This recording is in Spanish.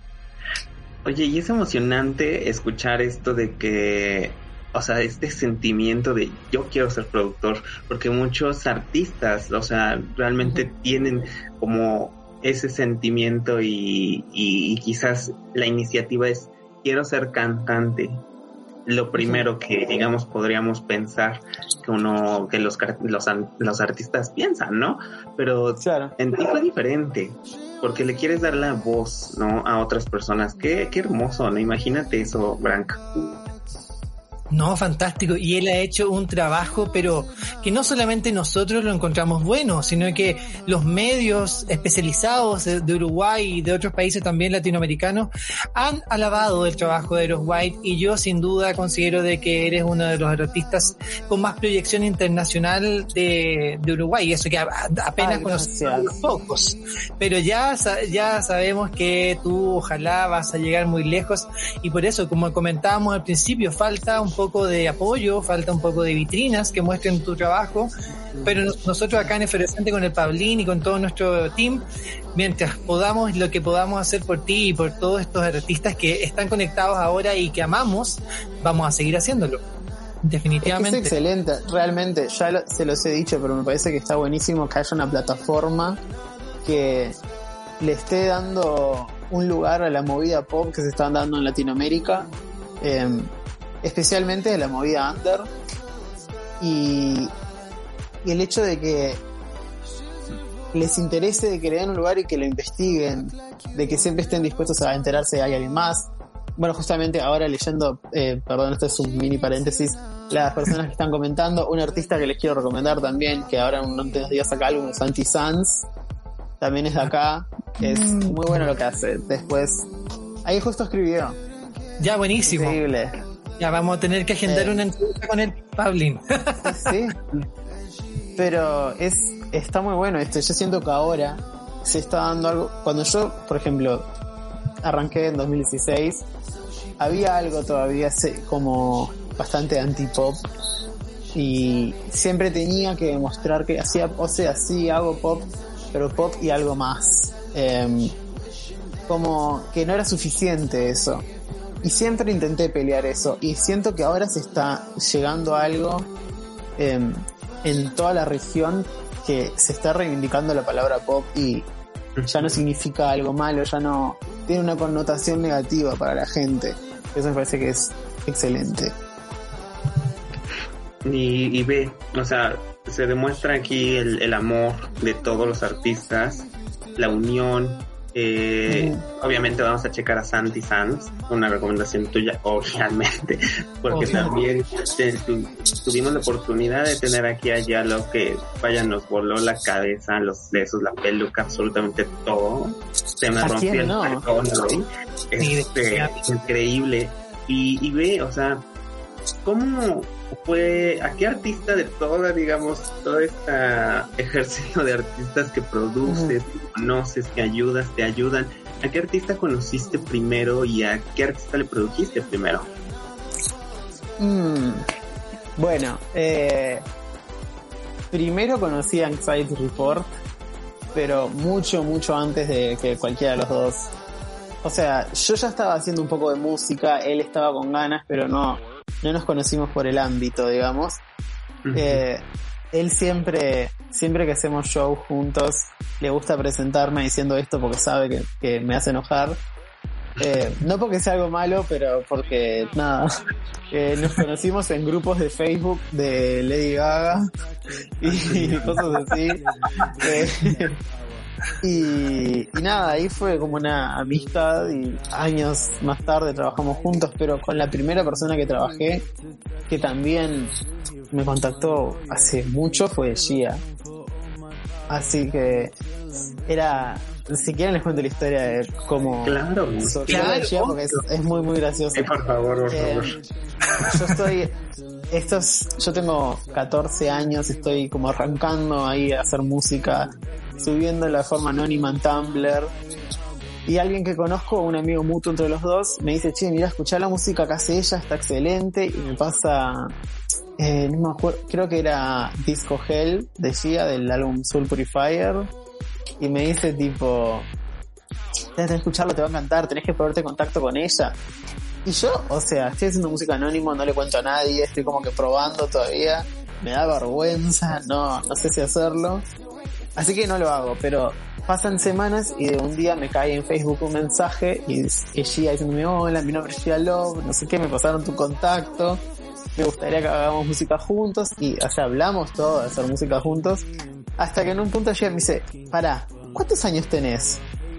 Oye, y es emocionante escuchar esto de que, o sea, este sentimiento de yo quiero ser productor, porque muchos artistas, o sea, realmente tienen como ese sentimiento y, y, quizás la iniciativa es quiero ser cantante, lo primero que, digamos, podríamos pensar que uno, que los, los, los artistas piensan, ¿no? Pero en ti fue diferente, porque le quieres dar la voz, ¿no? A otras personas. Qué, qué hermoso, ¿no? Imagínate eso, Branca. No, fantástico. Y él ha hecho un trabajo, pero que no solamente nosotros lo encontramos bueno, sino que los medios especializados de, Uruguay y de otros países también latinoamericanos han alabado el trabajo de Eros White y yo sin duda considero de que eres uno de los artistas con más proyección internacional de, Uruguay. Y eso que apenas conocemos pocos. Pero ya, ya sabemos que tú ojalá vas a llegar muy lejos y por eso, como comentábamos al principio, falta un poco de apoyo, falta un poco de vitrinas que muestren tu trabajo, pero nosotros acá en Efervescente con el Pablín y con todo nuestro team, mientras podamos lo que podamos hacer por ti y por todos estos artistas que están conectados ahora y que amamos, vamos a seguir haciéndolo. Definitivamente. Es, excelente, realmente, ya se los he dicho, pero me parece que está buenísimo que haya una plataforma que le esté dando un lugar a la movida pop que se están dando en Latinoamérica. Eh, especialmente de la movida under. Y, y el hecho de que les interese de que le den un lugar y que lo investiguen, de que siempre estén dispuestos a enterarse de alguien más. Bueno, justamente ahora leyendo, eh, perdón, esto es un mini paréntesis, las personas que están comentando, un artista que les quiero recomendar también, que ahora en unos días saca algo, es Santi Sanz, también es de acá, es mm. muy bueno lo que hace. Después, ahí justo escribió. Ya, buenísimo. Increíble. Ya vamos a tener que agendar una entrevista con el Pablín. sí. Pero es está muy bueno esto. Yo siento que ahora se está dando algo. Cuando yo, por ejemplo, arranqué en 2016, había algo todavía como bastante anti-pop. Y siempre tenía que demostrar que hacía, o sea, sí hago pop, pero pop y algo más. Em, como que no era suficiente eso. Y siempre intenté pelear eso. Y siento que ahora se está llegando algo em, en toda la región que se está reivindicando la palabra pop y ya no significa algo malo, ya no tiene una connotación negativa para la gente. Eso me parece que es excelente. Y, ve, o sea, se demuestra aquí el amor de todos los artistas, la unión, eh, Obviamente vamos a checar a Santi Sanz, una recomendación tuya, obviamente, porque también tuvimos la oportunidad de tener aquí a lo que, vaya, nos voló la cabeza, los besos, la peluca, absolutamente todo. Se me rompió el no? Este, increíble. Y, y ve, o sea, ¿cómo fue, a qué artista de toda, digamos, todo este ejército de artistas que produces, que conoces, que ayudas, te ayudan, a qué artista conociste primero y a qué artista le produjiste primero? Mm, bueno, eh, primero conocí a Anxiety Report, pero mucho, mucho antes de que cualquiera de los dos. O sea, yo ya estaba haciendo un poco de música, él estaba con ganas, pero no, no nos conocimos por el ámbito, digamos. Eh, él siempre, siempre que hacemos show juntos, le gusta presentarme diciendo esto porque sabe que, me hace enojar. Eh, no porque sea algo malo, pero porque nada, nos conocimos en grupos de Facebook de Lady Gaga y, cosas así. Eh, y, nada, ahí fue como una amistad y años más tarde trabajamos juntos, pero con la primera persona que trabajé, que también me contactó hace mucho, fue Gia. Así que era, si quieren les cuento la historia de cómo claro, claro. porque es, muy muy gracioso. por favor, por eh, favor. Yo estoy estos, yo tengo 14 años, estoy como arrancando ahí a hacer música subiendo la forma anónima en Tumblr. Y alguien que conozco, un amigo mutuo entre los dos, me dice, che, mira, escuchar la música que hace ella, está excelente. Y me pasa, eh, no me acuerdo, creo que era Disco Hell de Gia, del álbum Soul Purifier. Y me dice tipo, tenés que escucharlo, te va a encantar, tenés que ponerte en contacto con ella. Y yo, o sea, estoy haciendo música anónimo, no le cuento a nadie, estoy como que probando todavía, me da vergüenza, no, no sé si hacerlo. Así que no lo hago, pero pasan semanas y de un día me cae en Facebook un mensaje y es Gia diciéndome, hola, mi nombre es Gia Love, no sé qué, me pasaron tu contacto, me gustaría que hagamos música juntos y, o hablamos todo de hacer música juntos, hasta que en un punto Gia me dice, para, ¿cuántos años tenés?